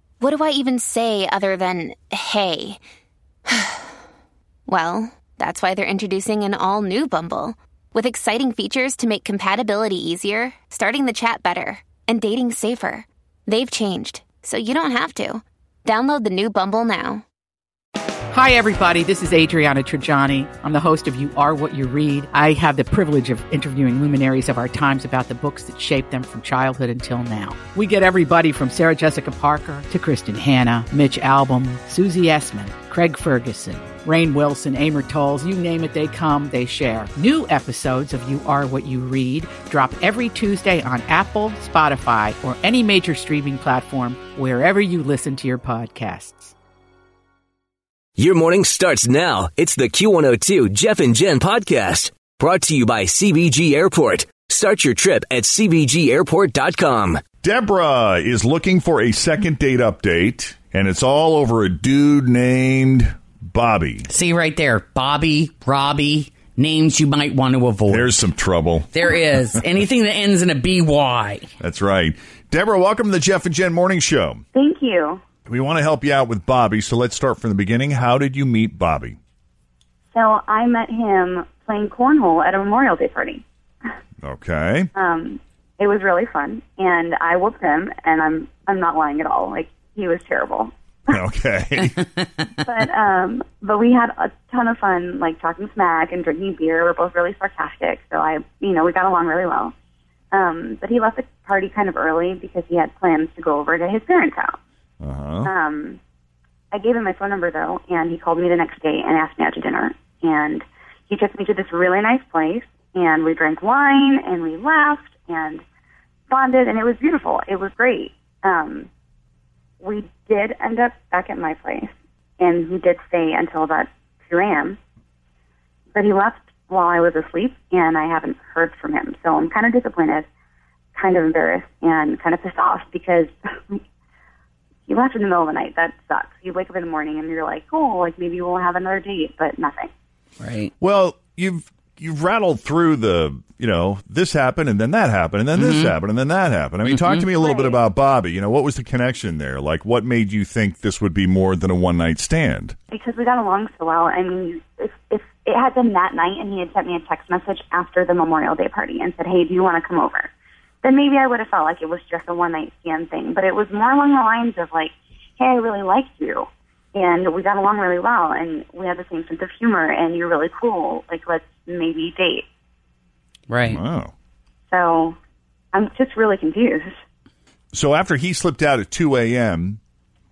what do I even say other than hey? well, that's why they're introducing an all new Bumble with exciting features to make compatibility easier, starting the chat better, and dating safer. They've changed, so you don't have to. Download the new Bumble now. Hi, everybody. This is Adriana Trajani. I'm the host of You Are What You Read. I have the privilege of interviewing luminaries of our times about the books that shaped them from childhood until now. We get everybody from Sarah Jessica Parker to Kristen Hanna, Mitch Albom, Susie Essman, Craig Ferguson, Rain Wilson, Amor Tolls, you name it, they come, they share. New episodes of You Are What You Read drop every Tuesday on Apple, Spotify, or any major streaming platform wherever you listen to your podcasts. Your morning starts now. It's the Q102 Jeff and Jen podcast brought to you by CBG Airport. Start your trip at CBGAirport.com. Deborah is looking for a second date update, and it's all over a dude named Bobby. See right there, Bobby, Robbie, names you might want to avoid. There's some trouble. there is anything that ends in a BY. That's right. Deborah, welcome to the Jeff and Jen Morning Show. Thank you. We want to help you out with Bobby, so let's start from the beginning. How did you meet Bobby? So I met him playing cornhole at a Memorial Day party. Okay. Um, it was really fun, and I whooped him, and I'm I'm not lying at all. Like he was terrible, Okay. but um, but we had a ton of fun, like talking smack and drinking beer. We're both really sarcastic, so I you know we got along really well. Um, but he left the party kind of early because he had plans to go over to his parents' house. Uh-huh. Um, I gave him my phone number though, and he called me the next day and asked me out to dinner. And he took me to this really nice place, and we drank wine and we laughed and bonded, and it was beautiful. It was great. Um, we did end up back at my place, and he did stay until about 2 a.m. But he left while I was asleep, and I haven't heard from him. So I'm kind of disappointed, kind of embarrassed, and kind of pissed off because you left in the middle of the night. That sucks. You wake up in the morning and you're like, oh, like maybe we'll have another date, but nothing. Right. Well, you've you've rattled through the, you know, this happened and then that happened and then this happened and then that happened. I mean, talk to me a little bit about Bobby. You know, what was the connection there? Like what made you think this would be more than a one-night stand? Because we got along so well. I mean, if, if it had been that night and he had sent me a text message after the Memorial Day party and said, hey, do you want to come over? Then maybe I would have felt like it was just a one night stand thing. But it was more along the lines of like, hey, I really liked you. And we got along really well and we had the same sense of humor and you're really cool. Like, let's maybe date. Right. Wow. So I'm just really confused. So after he slipped out at 2 a.m.,